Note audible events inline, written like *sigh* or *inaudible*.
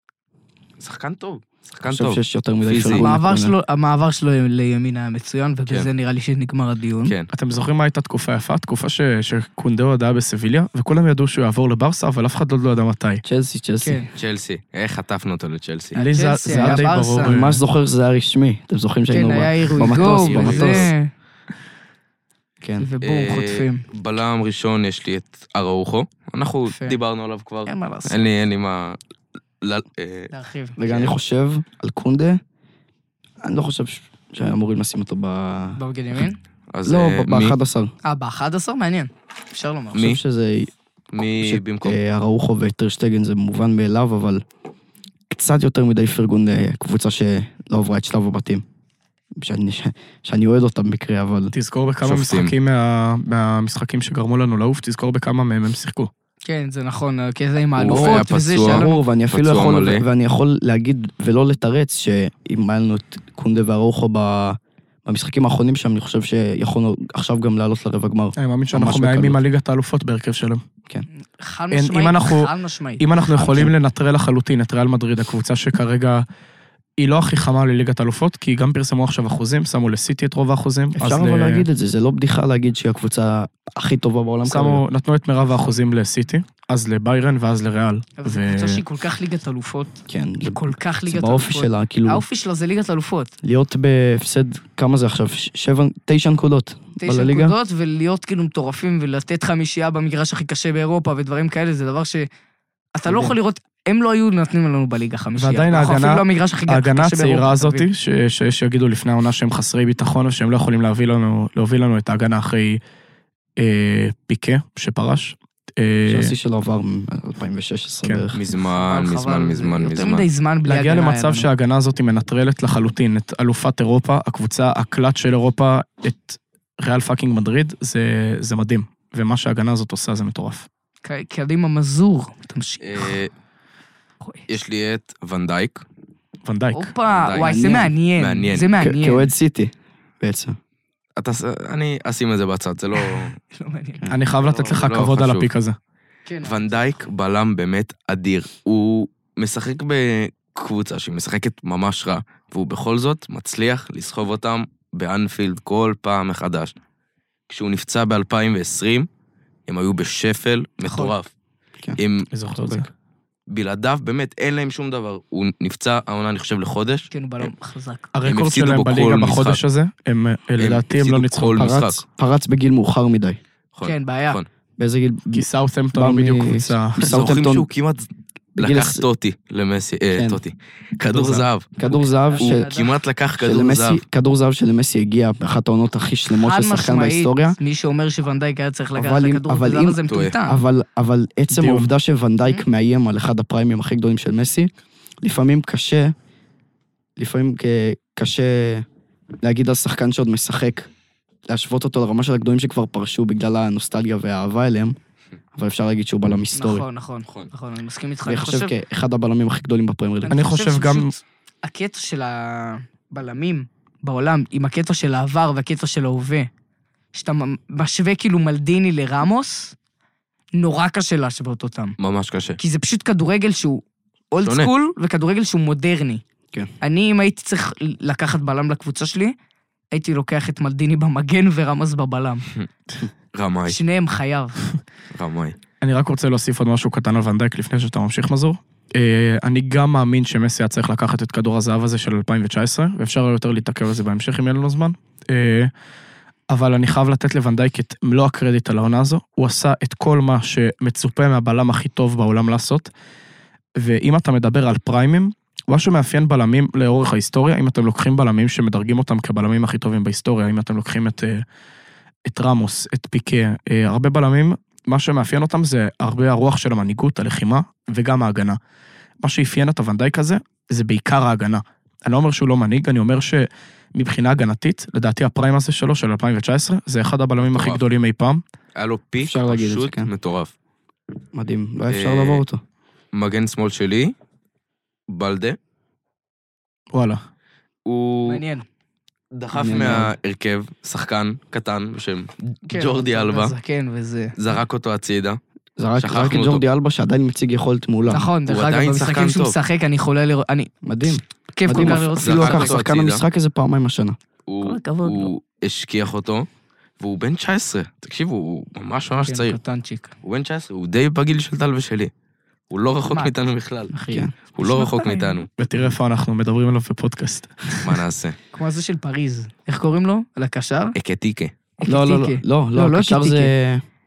שחקן טוב. שחקן אני חושב טוב. שיש יותר מדי פיזי. שוערים המעבר לקונדה. שלו, המעבר שלו לימין היה מצוין, כן. ובזה נראה לי שנגמר הדיון. כן. אתם זוכרים מה הייתה תקופה יפה? תקופה ש- שקונדה עוד היה בסביליה, וכולם ידעו שהוא יעבור לברסה, אבל אף אחד עוד לא ידע מתי. צ'לסי, צ'לסי. כן. צ'לסי. איך חטפנו אותו לצ'לסי? אה, לי זה צ'לסי, זה היה היה די ברסה. ברור. אני אה, ממש זוכר שזה היה רשמי. אתם זוכרים כן, שהיינו ב... היה אירוי במטוס, גו, במטוס. וזה, כן. ובום, אה, חוטפים. בלם ראשון יש לי את אראוחו. אנחנו יפה. דיברנו עליו כבר. אין מה לעשות. אין לי, אין לי מה... ל- אה, להרחיב. רגע, אני חושב על קונדה, אני לא חושב ש- שאמורים לשים אותו ב... במגן ימין? אז לא, אה, ב- מי- ב-11. אה, ב-11? מעניין. אפשר לומר. אני מי? חושב שזה... מי ש- במקום? אה, אראוחו וטרשטגן זה מובן מאליו, אבל קצת יותר מדי פרגון לקבוצה שלא עברה את שלב הבתים. שאני, ש- שאני אוהד אותה במקרה, אבל תזכור בכמה שופטים. משחקים מה- מהמשחקים שגרמו לנו לעוף, תזכור בכמה מהם הם שיחקו. כן, זה נכון, כי זה עם הוא האלופות היה וזה פצוע. שהיה לנו... ברור, ואני אפילו פצוע יכול, מלא. ואני יכול להגיד ולא לתרץ שאם היה לנו את קונדה ואראוחו ב- במשחקים האחרונים שם, אני חושב שיכולנו עכשיו גם לעלות לרבע גמר. אני מאמין שאנחנו בקלות. מאיימים על ליגת האלופות בהרכב שלהם. חד אין, אם משמעית, אנחנו- חד משמעית. אם אנחנו יכולים לנטרל לחלוטין את ריאל מדריד, הקבוצה שכרגע היא לא הכי חמה לליגת אלופות, כי גם פרסמו עכשיו אחוזים, שמו לסיטי את רוב האחוזים. אפשר אז אה, אבל ל- להגיד את זה, זה לא בדיחה להגיד שהיא הקבוצה הכי טובה בעולם. שמו, נתנו את מירב האחוזים לסיטי, אז לביירן ואז לריאל. אבל זו ו- קבוצה שהיא כל כך ליגת אלופות, כרגע. כן, היא כל כך זה ליגת אלופות. באופי שלה, כאילו, האופי שלה זה ליגת אלופות. להיות בהפסד, כמה זה עכשיו? ש- שבע, תשע נקודות. תשע בלליגה? נקודות ולהיות כאילו מטורפים ולתת חמישייה במגרש הכי קשה באירופה ודברים כאלה, זה דבר ש... אתה לא מדהים. יכול לראות, הם לא היו נותנים לנו בליגה חמישייה. ועדיין אנחנו ההגנה- אפילו לא המגרש הכי קשה באירופה. ההגנה הצעירה אתה הזאת, מבין? ש- ש- שיגידו לפני העונה שהם חסרי ביטחון ושהם לא יכולים להביא לנו, להוביל לנו את ההגנה אחרי אה, פיקה שפרש. אה, שהשיא שלו עבר מ-2016 כן. בערך. מזמן, חבל, מזמן, זה מזמן, יותר מזמן. מדי זמן בלי הגנה. להגיע היה לנו. למצב שההגנה הזאת מנטרלת לחלוטין את אלופת אירופה, הקבוצה הקלאץ' של אירופה, את ריאל פאקינג מדריד, זה, זה מדהים. ומה שההגנה הזאת עושה זה מטורף. ק- קדימה מזור, תמשיך. אה, יש לי את ונדייק. ונדייק. הופה, די, וואי, זה מעניין. מעניין. מעניין. זה כ- מעניין. כאוהד סיטי, בעצם. אתה, אני אשים את זה בצד, זה לא... לא מעניין. אני חייב לתת לך לא כבוד על חשוב. הפיק הזה. כן, ונדייק בלם באמת אדיר. הוא משחק בקבוצה שהיא משחקת ממש רע, והוא בכל זאת מצליח לסחוב אותם באנפילד כל פעם מחדש. כשהוא נפצע ב-2020, הם היו בשפל נכון. מטורף. כן. הם, אני זוכר את אוקיי. זה. בלעדיו באמת אין להם שום דבר. הוא נפצע, העונה אני חושב לחודש. כן, הוא בלם חזק. הרקורד הפסידו שלהם בכל בליגה משחק. בחודש הזה, הם אה, לדעתי הם הפסידו לא ניצחו. כל פרץ, משחק. פרץ- פרץ בגיל מאוחר מדי. נכון. כן, בעיה. נכון. באיזה גיל? כי סאות'המפטון לא בא מ- בדיוק קבוצה. זוכרים סאוטהמפטון, שהוא כמעט בגיל לקח עש- טוטי למסי, אה, כן. טוטי. כדור זהב. כדור זהב הוא של- כמעט לקח כדור שלמסי, זהב. כדור זהב שלמסי הגיע באחת העונות הכי שלמות חד של שחקן משמעית, בהיסטוריה, מי שאומר שוונדייק היה צריך לקחת אבל את אם- הכדור, אבל זה אם- למה זה טועה. מטומטם. נכון, אבל, אבל עצם דיון. העובדה שוונדייק מאיים על אחד הפריימים הכי גדולים של מסי, לפעמים קשה, לפעמים כ- קשה להגיד על שחקן שעוד משחק, להשוות אותו לרמה של הגדולים שכבר פרשו בגלל הנוסטלגיה והאהבה אליהם, אבל אפשר להגיד שהוא בלם היסטורי. נכון, נכון, נכון. נכון, אני מסכים איתך. אני חושב כאחד הבלמים הכי גדולים בפרמייר ליג. אני חושב גם- שפשוט הקטע של הבלמים בעולם, עם הקטע של העבר והקטע של ההווה, שאתה משווה כאילו מלדיני לרמוס, נורא קשה להשוות אותם. ממש קשה. כי זה פשוט כדורגל שהוא אולד שונה. סקול וכדורגל שהוא מודרני. כן. אני, אם הייתי צריך לקחת בלם לקבוצה שלי, הייתי לוקח את מלדיני במגן ורמז בבלם. רמאי, שניהם חייב. רמאי. אני רק רוצה להוסיף עוד משהו קטן על ונדייק לפני שאתה ממשיך מזור. אה, אני גם מאמין שמסי היה צריך לקחת את כדור הזהב הזה של 2019, ואפשר היה יותר להתעכב על זה בהמשך אם יהיה לנו זמן. אה, אבל אני חייב לתת לוונדייק את מלוא הקרדיט על העונה הזו. הוא עשה את כל מה שמצופה מהבלם הכי טוב בעולם לעשות. ואם אתה מדבר על פריימים, מה שמאפיין בלמים לאורך ההיסטוריה, אם אתם לוקחים בלמים שמדרגים אותם כבלמים הכי טובים בהיסטוריה, אם אתם לוקחים את, אה, את רמוס, את פיקה, אה, הרבה בלמים, מה שמאפיין אותם זה הרבה הרוח של המנהיגות, הלחימה וגם ההגנה. מה שאפיין את הוונדייק הזה, זה בעיקר ההגנה. אני לא אומר שהוא לא מנהיג, אני אומר שמבחינה הגנתית, לדעתי הפריים הזה שלו, של 2019, זה אחד הבלמים הכי מטורף. גדולים אי פעם. היה לו פיק אפשר להגיד את זה, פשוט כן. מטורף. מדהים, לא היה אפשר אה, לעבור אותו. מגן שמאל שלי, בלדה, וואלה. הוא מעניין. דחף מעניין מההרכב שחקן קטן בשם כן, ג'ורדי אבל אלבה, זה- כן, וזה... זרק אותו הצידה. זה רק שכחנו רק את אותו. ג'ורדי אלבה שעדיין מציג יכולת מעולה. נכון, דרך אגב, לא, עדיין במשחקים שחקן שהוא טוב. משחק, אני חולה לראות... אני... מדהים, כיף כל מדהים. כך לראות... אפילו זרק לקח אותו שחקן הצידה. המשחק הזה פעמיים השנה. הוא כל הכבוד לו. הוא השכיח אותו, והוא בן 19. תקשיבו, הוא ממש ממש כן, צעיר. קטנצ'יק. הוא בן 19, הוא די בגיל של טל ושלי. הוא לא רחוק מה? מאיתנו בכלל. אחי, כן. הוא לא נשמע רחוק חיים. מאיתנו. ותראה איפה אנחנו מדברים עליו בפודקאסט. מה *laughs* נעשה? כמו הזה של פריז. איך קוראים לו? לקשר? אקטיקה. לא, לא, לא, אקטיקה. לא, לא, לא, לא הקשר הקטיקי. זה...